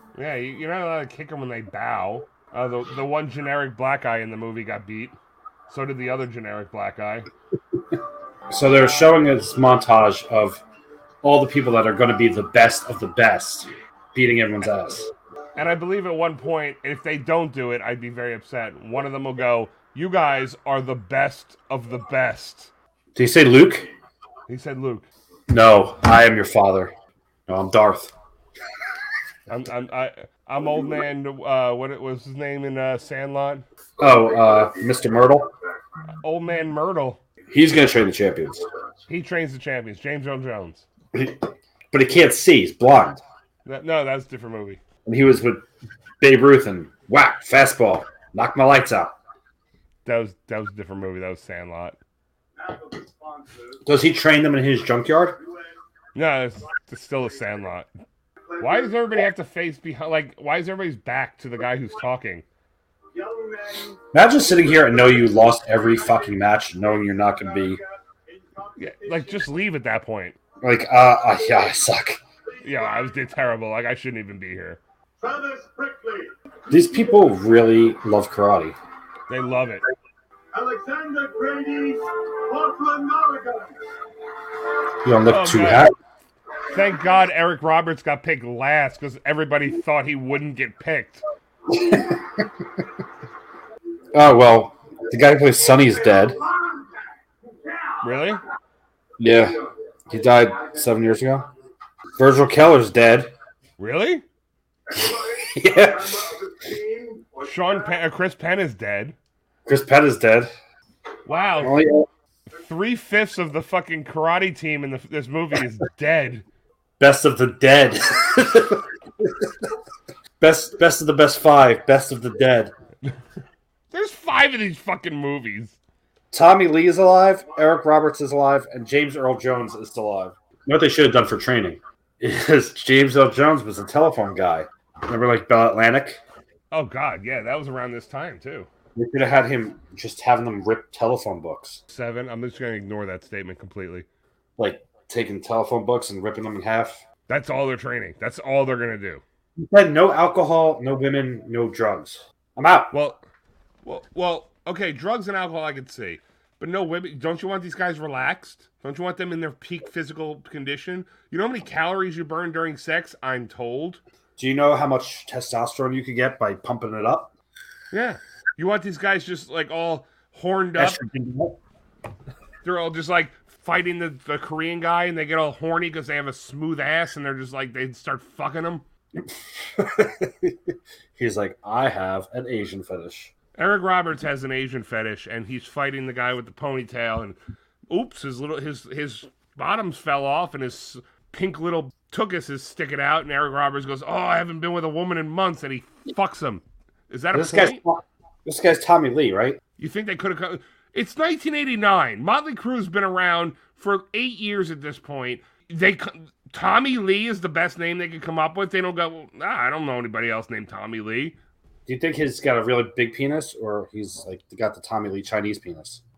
Yeah, you, you're not allowed to kick them when they bow. Uh, the the one generic black guy in the movie got beat. So did the other generic black guy. So they're showing this montage of all the people that are going to be the best of the best beating everyone's ass. And I believe at one point, if they don't do it, I'd be very upset. One of them will go, "You guys are the best of the best." Did he say Luke? He said, "Luke, No, I am your father. No, I'm Darth. I'm I'm I, I'm old man. Uh, what it was his name in uh, Sandlot? Oh, uh, Mr. Myrtle. Old man Myrtle. He's going to train the champions, He trains the champions. James Earl Jones. but he can't see. He's blind. That, no, that's a different movie. And he was with Babe Ruth and whack fastball, knock my lights out. That was that was a different movie. That was Sandlot. Does he train them in his junkyard? No, it's, it's still a Sandlot. Why does everybody have to face behind? Like, why is everybody's back to the guy who's talking? Imagine sitting here and know you lost every fucking match, knowing you're not going to be Yeah, like just leave at that point. like, uh, uh yeah, I suck. Yeah, I was did terrible. Like I shouldn't even be here. Travis Brickley. These people really love karate. They love it. Alexander Grady. Portland, Oregon. You don't look Oh, too God. happy. Thank God Eric Roberts got picked last because everybody thought he wouldn't get picked. Oh well, the guy who plays Sonny is dead. Really? Yeah, he died seven years ago. Virgil Keller's dead. Really? yeah, Sean Penn, uh, Chris Penn is dead. Chris Pett is dead. Wow, Only three fifths of the fucking karate team in the, this movie is dead. best of the dead. best, best of the best five. Best of the dead. There's five of these fucking movies. Tommy Lee is alive. Eric Roberts is alive, and James Earl Jones is still alive. You know what they should have done for training is James Earl Jones was a telephone guy. Remember, like Bell Atlantic. Oh God, yeah, that was around this time too. They could have had him just having them rip telephone books, Seven. I'm just gonna ignore that statement completely. like taking telephone books and ripping them in half. That's all they're training. That's all they're gonna do. He said no alcohol, no women, no drugs. I'm out. Well, well, well. Okay, drugs and alcohol I could see, but no women. Don't you want these guys relaxed? Don't you want them in their peak physical condition? You know how many calories you burn during sex? I'm told. Do you know how much testosterone you could get by pumping it up? Yeah. You want these guys just like all horned up? Estrogen. They're all just like fighting the, the Korean guy, and they get all horny because they have a smooth ass, and they're just like they start fucking them. He's like, I have an Asian fetish. Eric Roberts has an Asian fetish, and he's fighting the guy with the ponytail. And oops, his little his his bottoms fell off, and his pink little tuchus is sticking out. And Eric Roberts goes, "Oh, I haven't been with a woman in months," and he fucks him. Is that a This guy's point? this guy's Tommy Lee, right? You think they could have come? It's 1989. Motley Crue's been around for eight years at this point. They c- Tommy Lee is the best name they could come up with. They don't go. "Well, Nah, I don't know anybody else named Tommy Lee. Do you think he's got a really big penis, or he's like got the Tommy Lee Chinese penis?